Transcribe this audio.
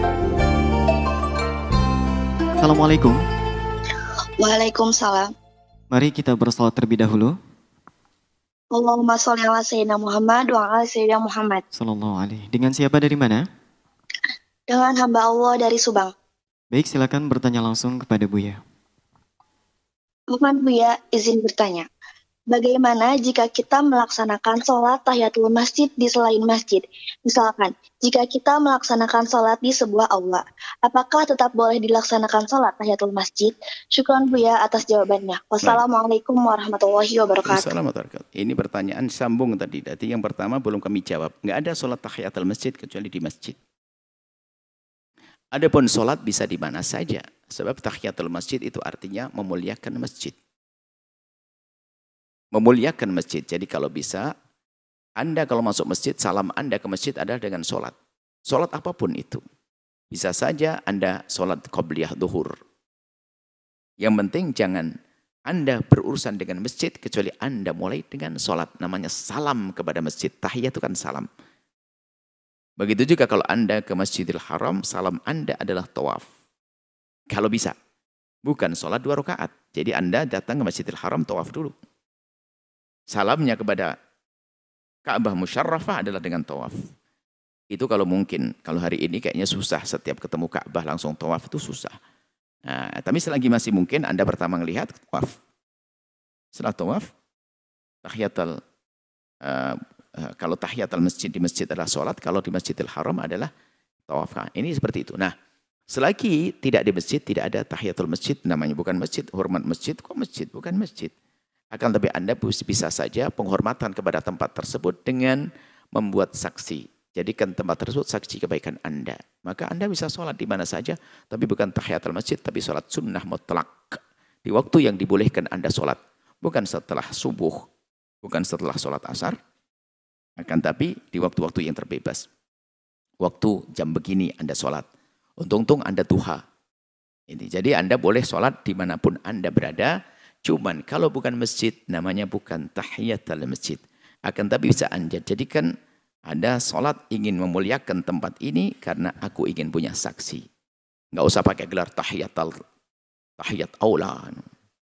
Assalamualaikum. Waalaikumsalam. Mari kita bersolat terlebih dahulu. Allahumma sholli ala sayyidina Muhammad wa ala sayyidina Muhammad. Sallallahu alaihi. Dengan siapa dari mana? Dengan hamba Allah dari Subang. Baik, silakan bertanya langsung kepada Buya. Mohon Buya izin bertanya. Bagaimana jika kita melaksanakan sholat tahiyatul masjid di selain masjid? Misalkan, jika kita melaksanakan sholat di sebuah aula, apakah tetap boleh dilaksanakan sholat tahiyatul masjid? Syukran Buya atas jawabannya. Wassalamualaikum warahmatullahi wabarakatuh. Assalamualaikum. Ini pertanyaan sambung tadi. Tadi yang pertama belum kami jawab. Nggak ada sholat tahiyatul masjid kecuali di masjid. Adapun sholat bisa di mana saja. Sebab tahiyatul masjid itu artinya memuliakan masjid memuliakan masjid. Jadi kalau bisa, Anda kalau masuk masjid, salam Anda ke masjid adalah dengan sholat. Sholat apa pun itu. Bisa saja Anda sholat qobliyah duhur. Yang penting jangan Anda berurusan dengan masjid kecuali Anda mulai dengan sholat. Namanya salam kepada masjid. Tahiyat itu kan salam. Begitu juga kalau Anda ke Masjidil Haram, salam Anda adalah tawaf. Kalau bisa. Bukan sholat dua rakaat. Jadi Anda datang ke Masjidil Haram, tawaf dulu salamnya kepada Ka'bah musyarrafah adalah dengan tawaf. Itu kalau mungkin, kalau hari ini kayaknya susah setiap ketemu Ka'bah langsung tawaf itu susah. Nah, tapi selagi masih mungkin Anda pertama melihat tawaf. Setelah tawaf, tahiyatul uh, kalau tahiyatul masjid di masjid adalah sholat, kalau di masjidil haram adalah tawaf. Nah, ini seperti itu. Nah, selagi tidak di masjid, tidak ada tahiyatul masjid, namanya bukan masjid, hormat masjid, kok masjid? Bukan masjid. Akan tapi Anda bisa saja penghormatan kepada tempat tersebut dengan membuat saksi. Jadikan tempat tersebut saksi kebaikan Anda. Maka Anda bisa sholat di mana saja, tapi bukan tahiyatul masjid, tapi sholat sunnah mutlak. Di waktu yang dibolehkan Anda sholat. Bukan setelah subuh, bukan setelah sholat asar. Akan tapi di waktu-waktu yang terbebas. Waktu jam begini Anda sholat. Untung-untung Anda duha. Jadi Anda boleh sholat di mana pun Anda berada, Cuman kalau bukan masjid, namanya bukan tahiyat al masjid. Akan tapi bisa anda jadikan ada sholat ingin memuliakan tempat ini karena aku ingin punya saksi. Enggak usah pakai gelar tahiyat al tahiyat aula.